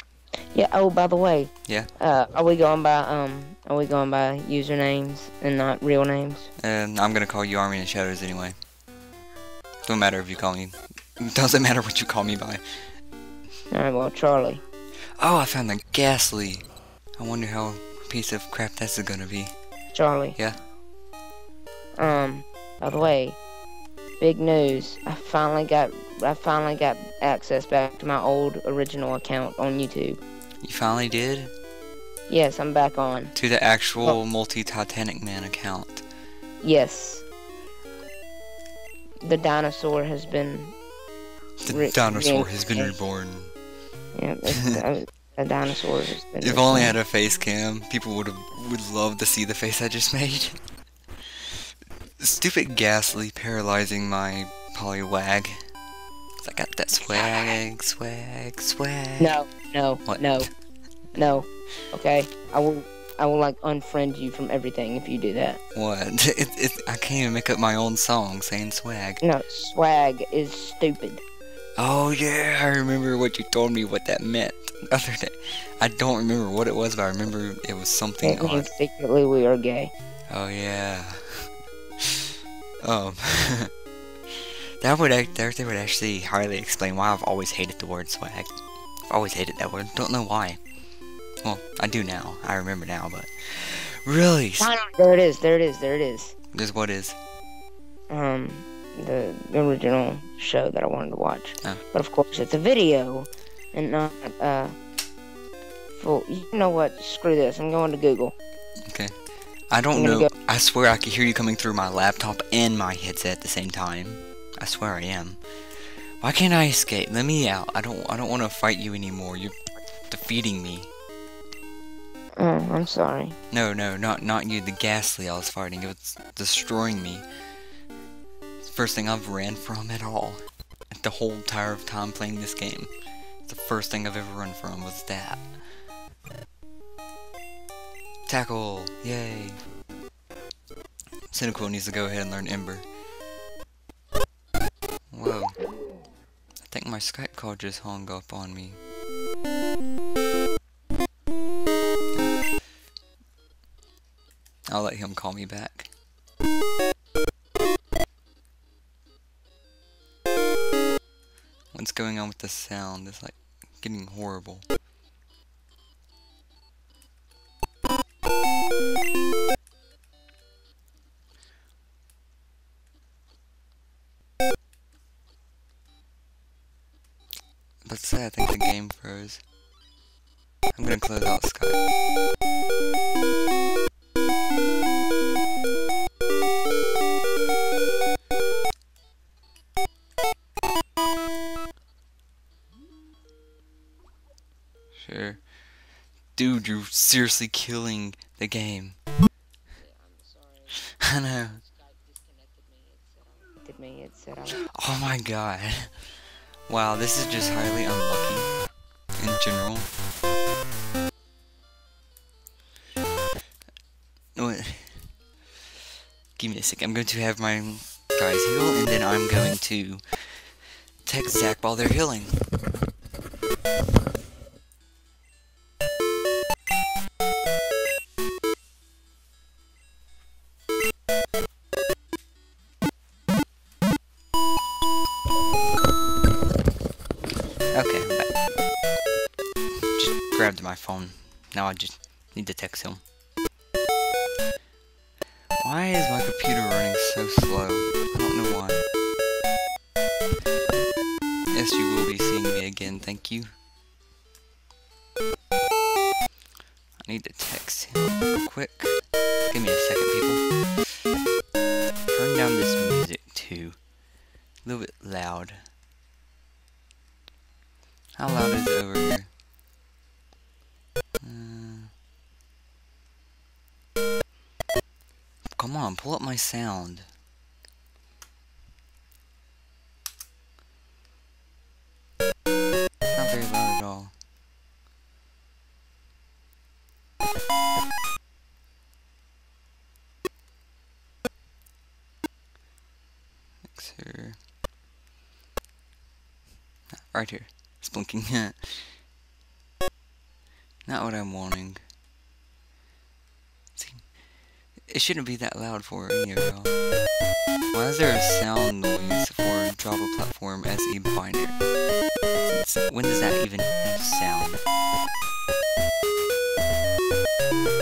Yeah. Oh, by the way. Yeah. Uh, are we going by um? Are we going by usernames and not real names? And I'm gonna call you Army in the Shadows anyway. Don't matter if you call me, doesn't matter what you call me by. Alright. Well, Charlie. Oh, I found the Gastly. I wonder how piece of crap that's gonna be. Charlie. Yeah. Um. By the way, big news. I finally got. I finally got access back to my old original account on YouTube. You finally did? Yes, I'm back on. To the actual multi-Titanic Man account. Yes. The dinosaur has been. The Re- dinosaur has been reborn. Yeah, uh, a dinosaur has been. If only I had a face cam, people would have would love to see the face I just made. Stupid Gastly paralyzing my Poliwag. I got that swag, swag, swag. No, no, What? no, no. Okay, I will. I will like unfriend you from everything if you do that. What? It, it, I can't even make up my own song saying swag. No, swag is stupid. Oh yeah, I remember what you told me what that meant the other day. I don't remember what it was, but I remember it was something It means secretly we are gay. Oh yeah. Um, that would that would actually highly explain why I've always hated the word swag. I've always hated that word. Don't know why. Well, I do now. I remember now, but really, there it is. There it is. There it is. this what is? Um, the original show that I wanted to watch. Oh. But of course, it's a video, and not uh. Full. You know what? Screw this. I'm going to Google. Okay. I don't know. I swear I could hear you coming through my laptop and my headset at the same time. I swear I am. Why can't I escape? Let me out. I don't. I don't want to fight you anymore. You're defeating me. Oh, I'm sorry. No, no, not not you. The Gastly I was fighting. It was destroying me. First thing I've ran from at all. The whole entire of time playing this game. The first thing I've ever run from was that. Tackle! Yay! Cyndaquil needs to go ahead and learn Ember. Whoa. I think my Skype call just hung up on me. I'll let him call me back. What's going on with the sound? It's like getting horrible. But say I think the game froze. I'm gonna close out Skype. Dude, you're seriously killing the game. I know. Did me. It said I was Oh my god. Wow, this is just highly unlucky in general. What? Give me a sec. I'm going to have my guys heal, and then I'm going to text Zach while they're healing. My phone. Now I just need to text him. Why is my computer running so slow? I don't know why. Yes, you will be seeing me again, thank you. I need to text him real quick. Give me a second, people. Turn down this music too. A little bit loud. How loud is it over here? on, pull up my sound. It's not very loud at all. Mixer. Ah, right here. It's blinking. not what I'm wanting it shouldn't be that loud for any of y'all. Why is there a sound noise for Java Platform as SE binary? When does that even have sound?